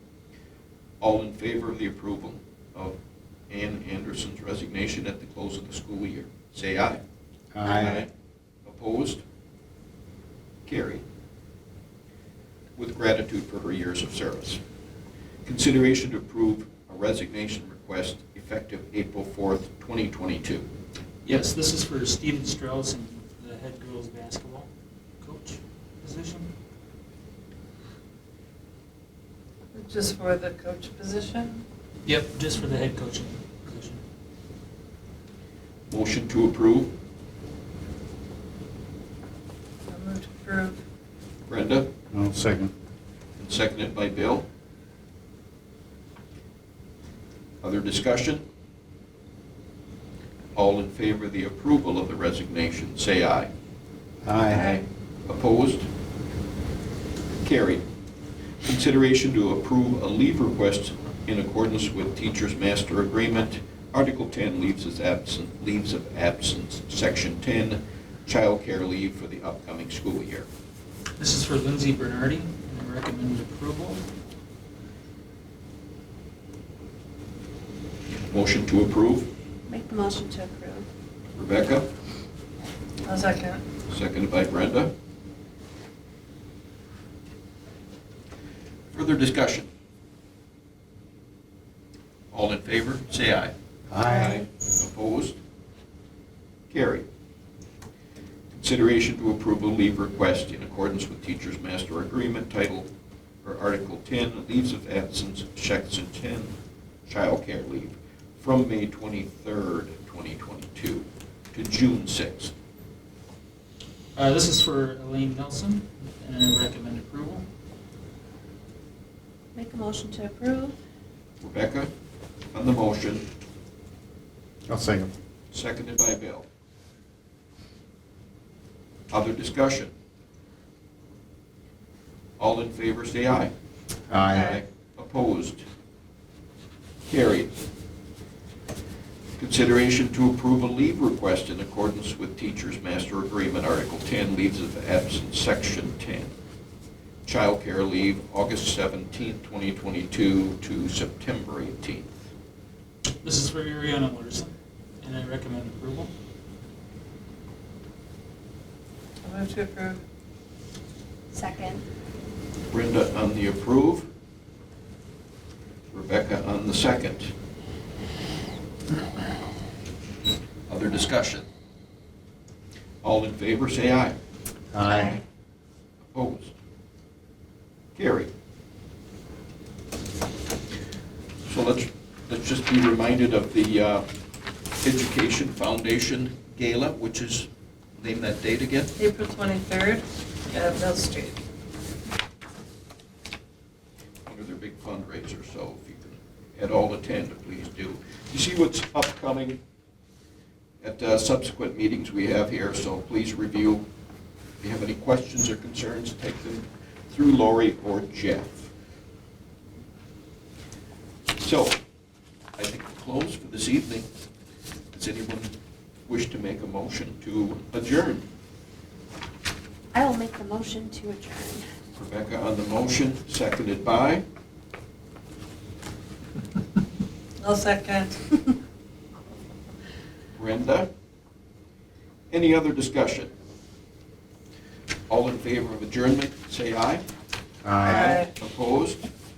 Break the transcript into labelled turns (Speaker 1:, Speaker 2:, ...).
Speaker 1: All in favor of the approval of Ann Anderson's resignation at the close of the school year, say aye. Opposed? Carried. With gratitude for her years of service. Consideration to approve a resignation request effective April 4th, 2022.
Speaker 2: Yes, this is for Steven Strauss and the head girls' basketball coach position.
Speaker 3: Just for the coach position?
Speaker 2: Yep, just for the head coaching position.
Speaker 1: Motion to approve,
Speaker 3: I move to approve.
Speaker 1: Brenda,
Speaker 4: I'll second.
Speaker 1: and seconded by Bill. Other discussion? All in favor of the approval of the resignation, say aye.
Speaker 3: Aye.
Speaker 1: Opposed? Carried. Consideration to approve a leave request in accordance with Teachers Master Agreement, Article 10, leaves of absence, leaves of absence, Section 10, childcare leave for the upcoming school year.
Speaker 2: This is for Lindsay Bernardi, and I recommend approval.
Speaker 1: Motion to approve,
Speaker 5: Make the motion to approve.
Speaker 1: Rebecca,
Speaker 3: I'll second.
Speaker 1: seconded by Brenda. Further discussion? All in favor, say aye.
Speaker 3: Aye.
Speaker 1: Opposed? Carried. Consideration to approve a leave request in accordance with Teachers Master Agreement Title, or Article 10, Leaves of Absence, Section 10, Childcare Leave, from May 23rd, 2022 to June 6th.
Speaker 2: Uh, This is for Elaine Nelson, and I recommend approval.
Speaker 5: Make a motion to approve.
Speaker 1: Rebecca, on the motion,
Speaker 4: I'll second.
Speaker 1: seconded by Bill. Other discussion? All in favor, say aye.
Speaker 3: Aye.
Speaker 1: Opposed? Carried. Consideration to approve a leave request in accordance with Teachers Master Agreement, Article 10, Leaves of Absence, Section 10. Childcare leave, August 17th, 2022 to September 18th.
Speaker 2: This is for Ariana Larson, and I recommend approval.
Speaker 3: I move to approve.
Speaker 5: Second.
Speaker 1: Brenda on the approve. Rebecca on the second. Other discussion? All in favor, say aye.
Speaker 4: Aye.
Speaker 1: Opposed? Carried. So let's, let's just be reminded of the uh, Education Foundation Gala, which is, name that date again?
Speaker 3: April 23rd at Mill Street.
Speaker 1: under their big fundraiser, so if you can at all attend, please do. You see what's upcoming at uh, subsequent meetings we have here, so please review. If you have any questions or concerns, take them through Lori or Jeff. So, I think we're closed for this evening. Does anyone wish to make a motion to adjourn?
Speaker 5: I will make the motion to adjourn.
Speaker 1: Rebecca on the motion, seconded by?
Speaker 3: I'll second.
Speaker 1: Brenda? Any other discussion? All in favor of adjournment, say aye.
Speaker 3: Aye.
Speaker 1: Opposed?